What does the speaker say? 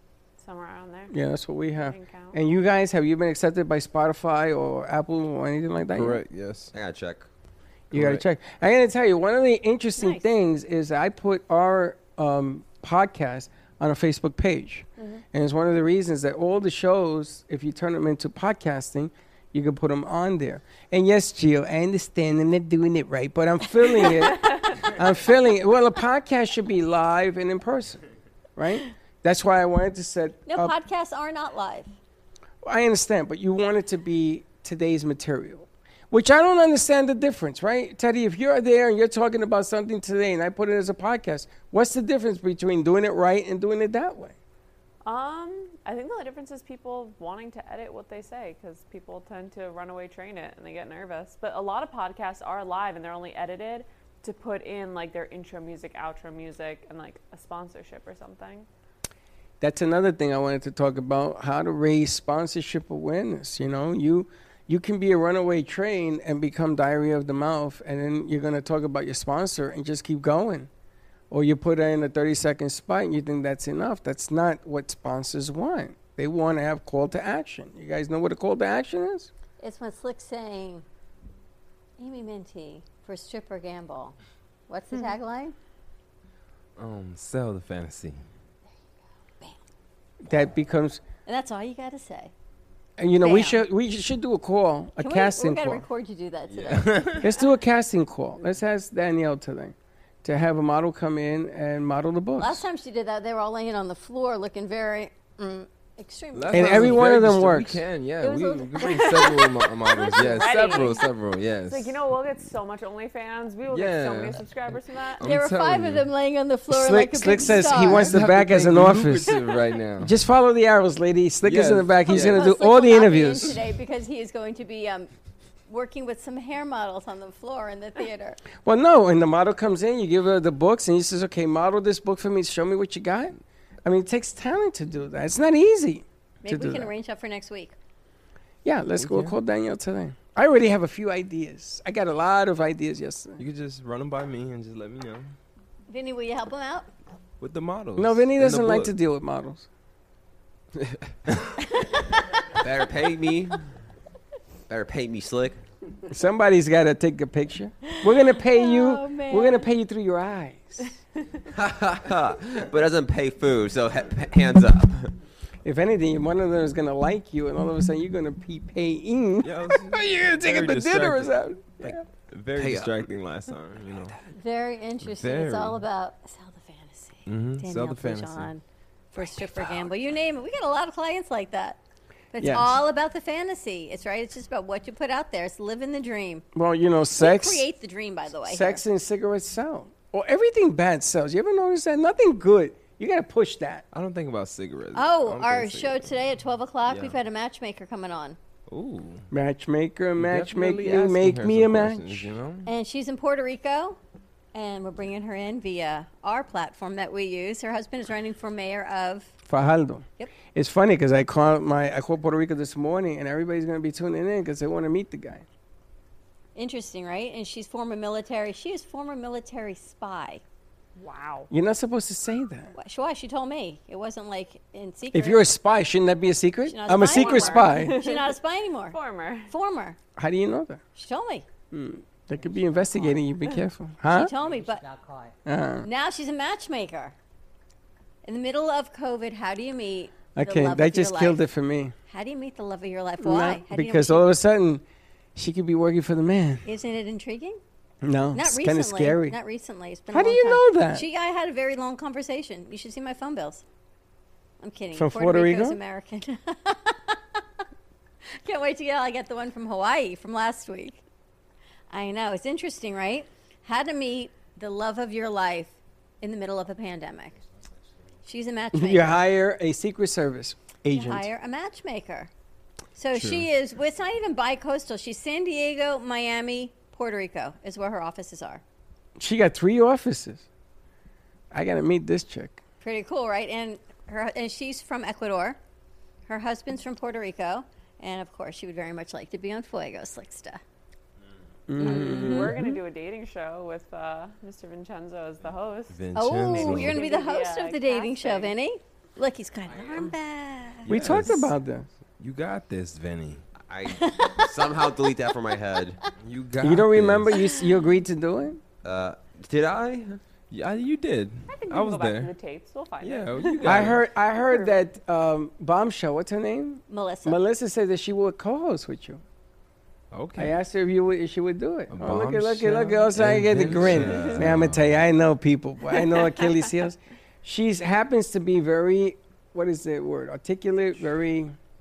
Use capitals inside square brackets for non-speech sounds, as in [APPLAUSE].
Somewhere around there. Yeah, that's what we I have. didn't count. And you guys, have you been accepted by Spotify or Apple or anything like that? yet? Correct. Yes. I gotta check. You got to Correct. check. I'm going to tell you, one of the interesting Nice. things is I put our um, podcast on a Facebook page. And it's one of the reasons that all the shows, if you turn them into podcasting, you can put them on there. And yes, Gio, I understand I'm not doing it right, but I'm feeling it. I'm feeling it. Well, a podcast should be live and in person, right? That's why I wanted to set No, up. podcasts are not live. I understand, but you want it to be today's material, which I don't understand the difference, right? Teddy, if you're there and you're talking about something today and I put it as a podcast, what's the difference between doing it right and doing it that way? Um, I think the only difference is people wanting to edit what they say because people tend to runaway train it and they get nervous. But a lot of podcasts are live and they're only edited to put in like their intro music, outro music, and like a sponsorship or something. That's another thing I wanted to talk about how to raise sponsorship awareness. You know, you. You can be a runaway train and become diarrhea of the mouth, and then you're going to talk about your sponsor and just keep going. or you put in a 30 second spot and you think that's enough. That's not what sponsors want. They want to have call to action. You guys know what a call to action is? It's when Slick's saying, Amy Minty for Stripper Gamble. What's Hmm. the tagline? Um, sell the fantasy. That becomes, And that's all you got to say. and you know, we Bam. should we should do a call, a Can casting we, we're call. to record you do that today. Let's do a casting call. Let's ask Danielle today to have a model come in and model the books. Last time she did that, they were all laying on the floor looking very mm, extremely. Last And time every was one of very them distra- works. We can, yeah. was We, a- we bring several mo- [LAUGHS] models. Yes, Ready. several, several. Yes. It's like, you know, we'll get so much OnlyFans. We will get so many Yeah. subscribers from that. I'm there were telling five of you. them laying on the floor like Slick, a Slick big says he star. wants the Have back as an think office. lucrative right now. [LAUGHS] Oh. Just follow the arrows, lady. Slick is in the Yes. back. He's Yeah. going to Well, do Slick all will the not be in interviews. [LAUGHS] today because he is going to be um, working with some hair models on the floor in the theater. Well, no. And the model comes in, you give her the books, and he says, "Okay, model this book for me. Show me what you got." I mean, it takes talent to do that. It's not easy. Maybe do we can that. arrange that for next week. Yeah, let's go Yeah. call Danielle today. I already have a few ideas. I got a lot of ideas yesterday. You could just run them by me and just let me know Vinny, will you help him out? with the models. No, Vinny and the doesn't like to book. deal with models. Better [LAUGHS] pay me. Better pay me, slick. [LAUGHS] Somebody's got to take a picture. We're gonna [LAUGHS] pay Oh, you. We're gonna man. pay you through your eyes. but doesn't pay food, so ha- hands up. If anything, one of them is gonna like you, and all of a sudden you're gonna be paying. Yeah, I was [LAUGHS] You're gonna take Very it to dinner or distracted. something. very Pay up. distracting last time, you know. Very interesting. Very. It's all about sell the fantasy. Mm-hmm. Danielle Sell the fantasy. Prejean for Stripper Gamble. You name it. We got a lot of clients like that. But it's Yes. all about the fantasy. It's right. It's just about what you put out there. It's living the dream. Well, you know, sex. We create the dream, by the way. Sex and cigarettes sell. Or everything bad sells. You ever notice that? Nothing good. You gotta push that. I don't think about cigarettes. here. I Oh, don't our think show today at twelve o'clock. Yeah. We've had a matchmaker coming on, Ooh. Matchmaker, match make Definitely me, asking make her me a some match. questions, You know? and she's in Puerto Rico, and we're bringing her in via our platform that we use. Her husband is running for mayor of. Fajardo. Yep. It's funny because I called my I called Puerto Rico this morning, and everybody's gonna be tuning in because they want to meet the guy. Interesting, right? And she's former military. She is former military spy. Wow. You're not supposed to say that. Why- Why? She told me it wasn't like in secret. If you're a spy, shouldn't that be a secret? She's not I'm a spying secret anymore. [LAUGHS] spy. She's not a spy anymore. Former. Former. How do you know that? She told me. They could be investigating you. Be careful, huh? She told me, Maybe but she got caught. Uh, now she's a matchmaker. In the middle of COVID, how do you meet the okay, love that of your just killed it life? for me. How do you meet the love of your life? Why? No, How do you know because what all of a sudden, she could be working for the man. you- isn't it intriguing? No, Not it's recently. kind of scary. Not recently. It's been How a do long you time. know that? She, I had a very long conversation. You should see my phone bills. I'm kidding. From Puerto, Puerto Rico's Rico? American. [LAUGHS] Can't wait to get. I get the one from Hawaii from last week. I know it's interesting, right? How to meet the love of your life in the middle of a pandemic. [LAUGHS] She's a [LAUGHS] matchmaker. you hire a secret service agent. Hire a matchmaker. So she is. Well, it's not even bi-coastal. She's San Diego, Miami, Puerto Rico is where her offices are. She got three offices. I gotta meet this chick. Pretty cool, right? And her and she's from Ecuador. Her husband's from Puerto Rico, and of course, she would very much like to be on Fuego Slicksta. Mm. Mm-hmm. We're gonna do a dating show with uh, Mr. Vincenzo as the host. Oh, Vincenzo. you're going to be the Maybe, host yeah, of the dating show, casting. Vinny. Look, he's got an arm back. We talked Yes. about that. You got this, Vinny. I somehow delete that from my head. You got. You don't this. remember you s- you agreed to do it? Uh, did I? Yeah, you did. I think we I can was go back to there. the tapes. We'll find it. [LAUGHS] Yeah, you got I it. heard I heard that um, bombshell. What's her name? Melissa. Melissa said that she would co-host with you. I Okay. asked her if you would, if she would do it. A Oh, look at look at look at! bombshell Also, I get the grin. adventure. Man, I'm gonna tell you, I know people. boy. I know Achilles heels. She's happens to be very, what is the word? Articulate, very,